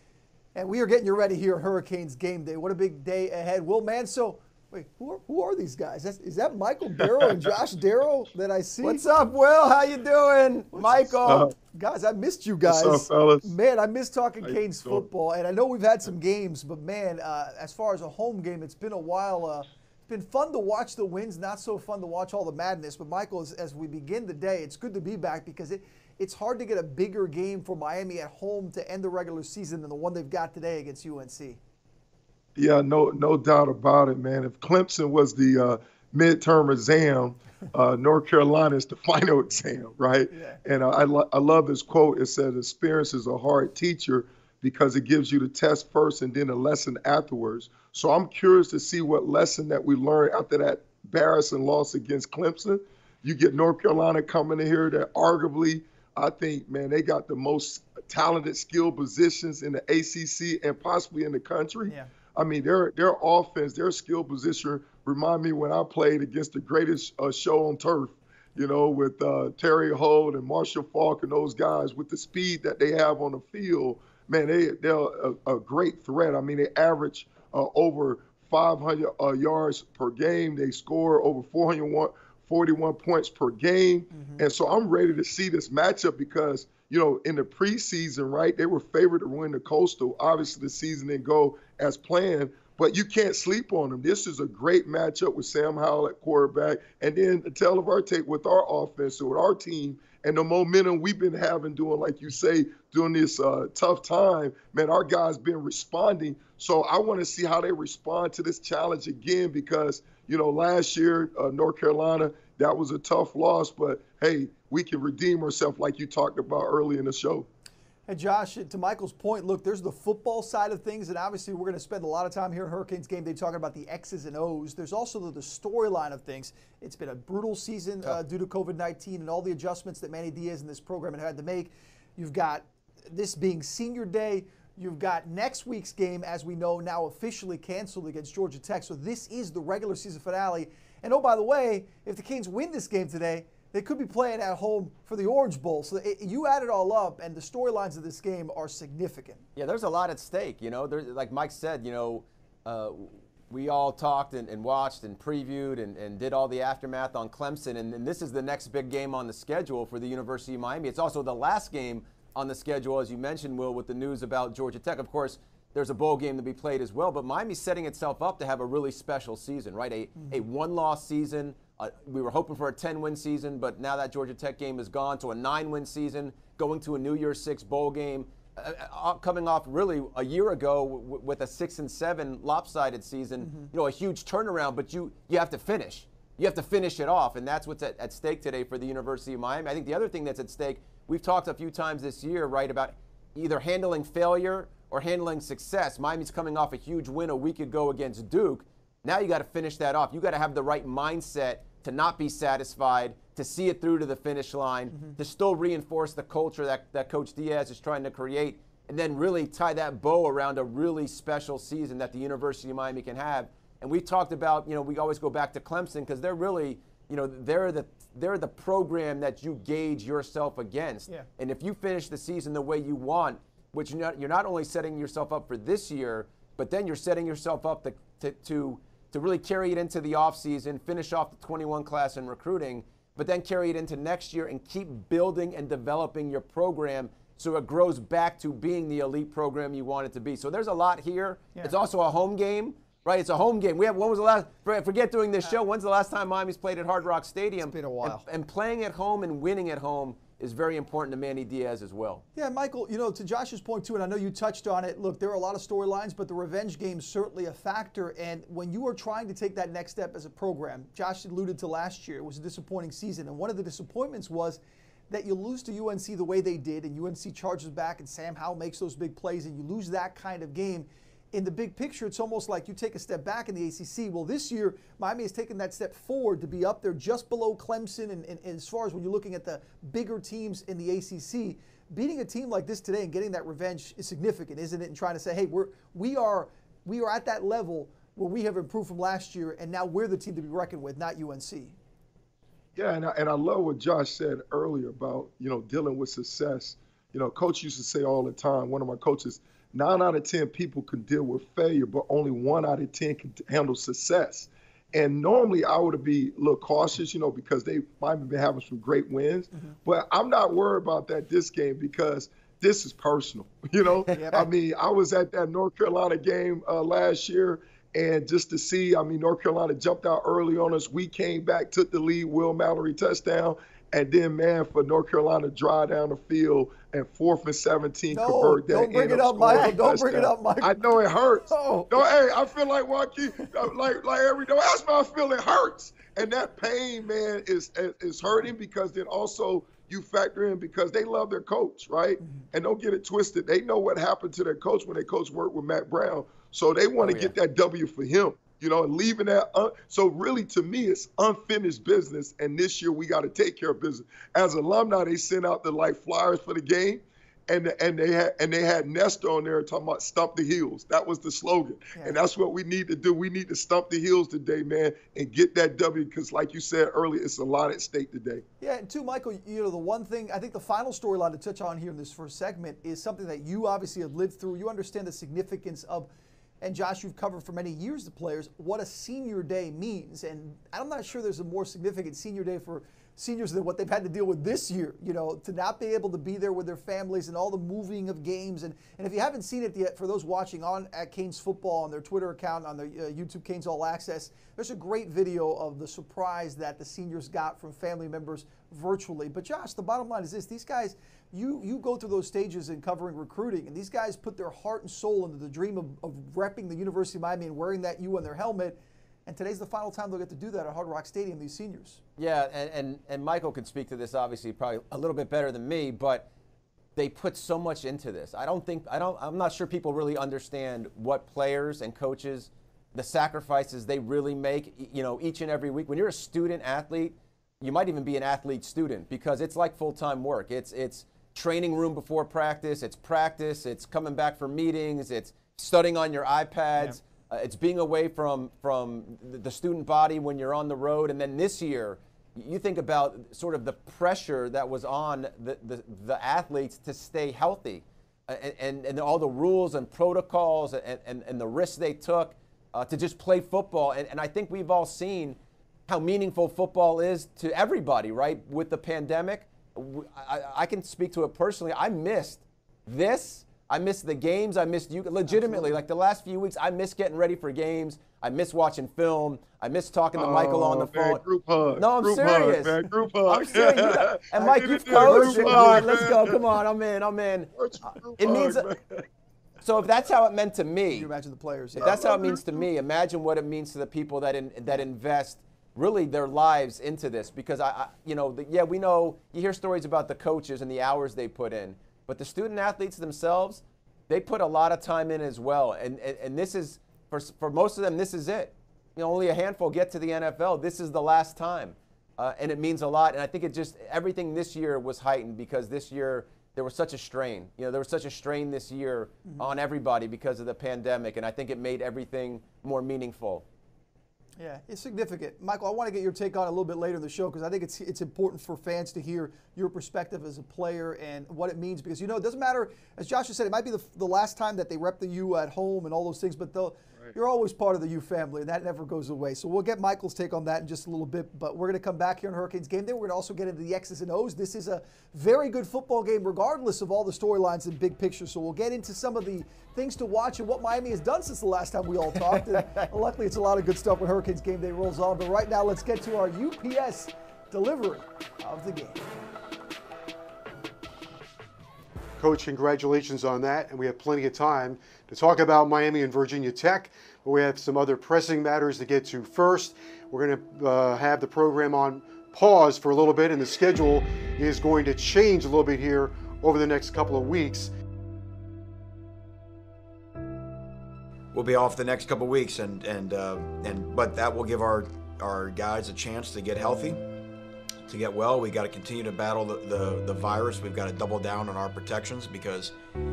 And we are getting you ready here at Hurricanes game day. What a big day ahead. Will Manso Wait, who are, who are these guys? That's, is that Michael Barrow and Josh Darrow that I see? What's up, Will? How you doing, What's Michael? Up? Guys, I missed you guys. What's up, fellas? Man, I miss talking How Canes football, and I know we've had some games, but man, uh, as far as a home game, it's been a while. Uh, it's been fun to watch the wins, not so fun to watch all the madness. But Michael, as, as we begin the day, it's good to be back because it it's hard to get a bigger game for Miami at home to end the regular season than the one they've got today against UNC. Yeah, no, no doubt about it, man. If Clemson was the uh, midterm exam, uh, North Carolina is the final exam, right? Yeah. And I, lo- I love this quote. It says, "Experience is a hard teacher because it gives you the test first and then a lesson afterwards." So I'm curious to see what lesson that we learned after that embarrassing loss against Clemson. You get North Carolina coming in here that arguably, I think, man, they got the most talented, skilled positions in the ACC and possibly in the country. Yeah. I mean, their their offense, their skill position remind me when I played against the greatest uh, show on turf. You know, with uh, Torry Holt and Marshall Faulk and those guys, with the speed that they have on the field, man, they they're a, a great threat. I mean, they average uh, over 500 uh, yards per game. They score over 441 points per game, mm-hmm. and so I'm ready to see this matchup because you know, in the preseason, right, they were favored to win the Coastal. Obviously, the season didn't go as planned, but you can't sleep on them. This is a great matchup with Sam Howell at quarterback, and then the tail of our tape with our offense, with our team, and the momentum we've been having doing, like you say, during this uh, tough time. Man, our guys been responding. So I want to see how they respond to this challenge again because you know last year uh, North Carolina that was a tough loss, but hey, we can redeem ourselves like you talked about early in the show. Hey, Josh, to Michael's point, look, there's the football side of things, and obviously we're going to spend a lot of time here in Hurricanes game day talking about the X's and O's. There's also the, the storyline of things. It's been a brutal season uh, due to COVID 19 and all the adjustments that Manny Diaz and this program have had to make. You've got this being senior day. You've got next week's game, as we know, now officially canceled against Georgia Tech. So this is the regular season finale. And oh, by the way, if the Canes win this game today, they could be playing at home for the Orange Bowl. So it, you add it all up, and the storylines of this game are significant. Yeah, there's a lot at stake. You know, there's, like Mike said, you know, uh, we all talked and, and watched and previewed and, and, did all the aftermath on Clemson, and, and, this is the next big game on the schedule for the University of Miami. It's also the last game on the schedule, as you mentioned, Will, with the news about Georgia Tech. Of course, there's a bowl game to be played as well, but Miami's setting itself up to have a really special season, right? A, mm-hmm. a one-loss season uh, we were hoping for a 10 win season, but now that Georgia Tech game is gone to a nine win season, going to a New Year's Six bowl game, uh, uh, coming off really a year ago w- with a six and seven lopsided season, mm-hmm. you know, a huge turnaround, but you, you have to finish. You have to finish it off, and that's what's at, at stake today for the University of Miami. I think the other thing that's at stake, we've talked a few times this year, right, about either handling failure or handling success. Miami's coming off a huge win a week ago against Duke. Now you got to finish that off. You got to have the right mindset to not be satisfied, to see it through to the finish line, mm-hmm. to still reinforce the culture that, that Coach Diaz is trying to create, and then really tie that bow around a really special season that the University of Miami can have. And we talked about, you know, we always go back to Clemson because they're really, you know, they're the they're the program that you gauge yourself against. Yeah. And if you finish the season the way you want, which you're not, you're not only setting yourself up for this year, but then you're setting yourself up to, to, to to really carry it into the offseason, finish off the 21 class in recruiting, but then carry it into next year and keep building and developing your program so it grows back to being the elite program you want it to be. So there's a lot here. Yeah. It's also a home game, right? It's a home game. We have when was the last forget doing this show, when's the last time Miami's played at Hard Rock Stadium? It's been a while. And, and playing at home and winning at home is very important to Manny Diaz as well. Yeah, Michael, you know, to Josh's point too, and I know you touched on it. Look, there are a lot of storylines, but the revenge game is certainly a factor. And when you are trying to take that next step as a program, Josh alluded to last year, it was a disappointing season. And one of the disappointments was that you lose to UNC the way they did, and UNC charges back, and Sam Howell makes those big plays, and you lose that kind of game in the big picture, it's almost like you take a step back in the ACC. Well, this year, Miami has taken that step forward to be up there just below Clemson. And, and, and, as far as when you're looking at the bigger teams in the ACC, beating a team like this today and getting that revenge is significant, isn't it? And trying to say, hey, we're we are we are at that level where we have improved from last year, and now we're the team to be reckoned with, not UNC. Yeah, and I, and I love what Josh said earlier about you know dealing with success. You know, coach used to say all the time. One of my coaches, nine out of ten people can deal with failure, but only one out of ten can handle success. And normally I would be a little cautious, you know, because they might have been having some great wins. Mm-hmm. But I'm not worried about that this game because this is personal. You know, I mean, I was at that North Carolina game uh, last year, and just to see, I mean, North Carolina jumped out early on us. We came back, took the lead, Will Mallory touchdown, and then man, for North Carolina drive down the field and fourth and 17 no, convert that. Don't bring it up, Michael. Don't touchdown. bring it up, Michael. I know it hurts. Oh. No, hey, I feel like Joaquin, like like every no, that's my feeling hurts. And that pain, man, is is hurting because then also you factor in because they love their coach, right? Mm-hmm. And don't get it twisted. They know what happened to their coach when their coach worked with Mack Brown. So they want to oh, yeah. get that W for him you know, and leaving that. Un- so really, to me, it's unfinished business. And this year, we got to take care of business. As alumni, they sent out the like flyers for the game, and and they had and they had Nesta on there talking about stump the heels. That was the slogan, yeah. and that's what we need to do. We need to stump the heels today, man, and get that W. Because, like you said earlier, it's a lot at stake today. Yeah, and too, Michael. You know, the one thing I think the final storyline to touch on here in this first segment is something that you obviously have lived through. You understand the significance of and Josh, you've covered for many years the players, what a senior day means. And I'm not sure there's a more significant senior day for seniors than what they've had to deal with this year, you know, to not be able to be there with their families and all the moving of games. And, and if you haven't seen it yet, for those watching on at Canes Football on their Twitter account, on the uh, YouTube Canes All Access, there's a great video of the surprise that the seniors got from family members virtually. But Josh, the bottom line is this, these guys, you, you go through those stages in covering recruiting, and these guys put their heart and soul into the dream of, of repping the University of Miami and wearing that U on their helmet. And today's the final time they'll get to do that at Hard Rock Stadium, these seniors. Yeah, and, and, and Michael could speak to this obviously probably a little bit better than me, but they put so much into this. I don't think I don't I'm not sure people really understand what players and coaches the sacrifices they really make, you know, each and every week. When you're a student athlete, you might even be an athlete student because it's like full-time work. It's it's training room before practice, it's practice, it's coming back for meetings, it's studying on your iPads. Yeah uh, it's being away from from the student body when you're on the road, and then this year, you think about sort of the pressure that was on the the, the athletes to stay healthy, and, and, and all the rules and protocols and, and, and the risks they took uh, to just play football. And, and I think we've all seen how meaningful football is to everybody, right? With the pandemic, I, I can speak to it personally. I missed this I miss the games. I missed you. Legitimately, Absolutely. like the last few weeks, I miss getting ready for games. I miss watching film. I miss talking to Michael on oh, the oh, phone. Man, group hug. No, I'm group serious. Hug, man. Group hug. I'm serious. and Mike, you've coached. On, let's go. Come on, I'm in. I'm in. Uh, it means. so if that's how it meant to me, Can you imagine the players. If that's how it means to me, imagine what it means to the people that in, that invest really their lives into this. Because I, I you know, the, yeah, we know you hear stories about the coaches and the hours they put in. But the student athletes themselves, they put a lot of time in as well. And, and, and this is, for, for most of them, this is it. You know, only a handful get to the NFL. This is the last time. Uh, and it means a lot. And I think it just, everything this year was heightened because this year there was such a strain. You know, there was such a strain this year mm-hmm. on everybody because of the pandemic. And I think it made everything more meaningful. Yeah, it's significant. Michael, I want to get your take on it a little bit later in the show because I think it's it's important for fans to hear your perspective as a player and what it means because you know it doesn't matter as Josh said it might be the, the last time that they rep the U at home and all those things but they'll. You're always part of the U family, and that never goes away. So we'll get Michael's take on that in just a little bit. But we're going to come back here on Hurricanes game day. We're going to also get into the X's and O's. This is a very good football game, regardless of all the storylines and big picture. So we'll get into some of the things to watch and what Miami has done since the last time we all talked. and luckily, it's a lot of good stuff when Hurricanes game day rolls on. But right now, let's get to our UPS delivery of the game. Coach, congratulations on that. And we have plenty of time to talk about Miami and Virginia Tech. But we have some other pressing matters to get to first. We're going to uh, have the program on pause for a little bit, and the schedule is going to change a little bit here over the next couple of weeks. We'll be off the next couple of weeks, and and uh, and but that will give our our guys a chance to get healthy to get well. We got to continue to battle the, the, the virus. We've got to double down on our protections because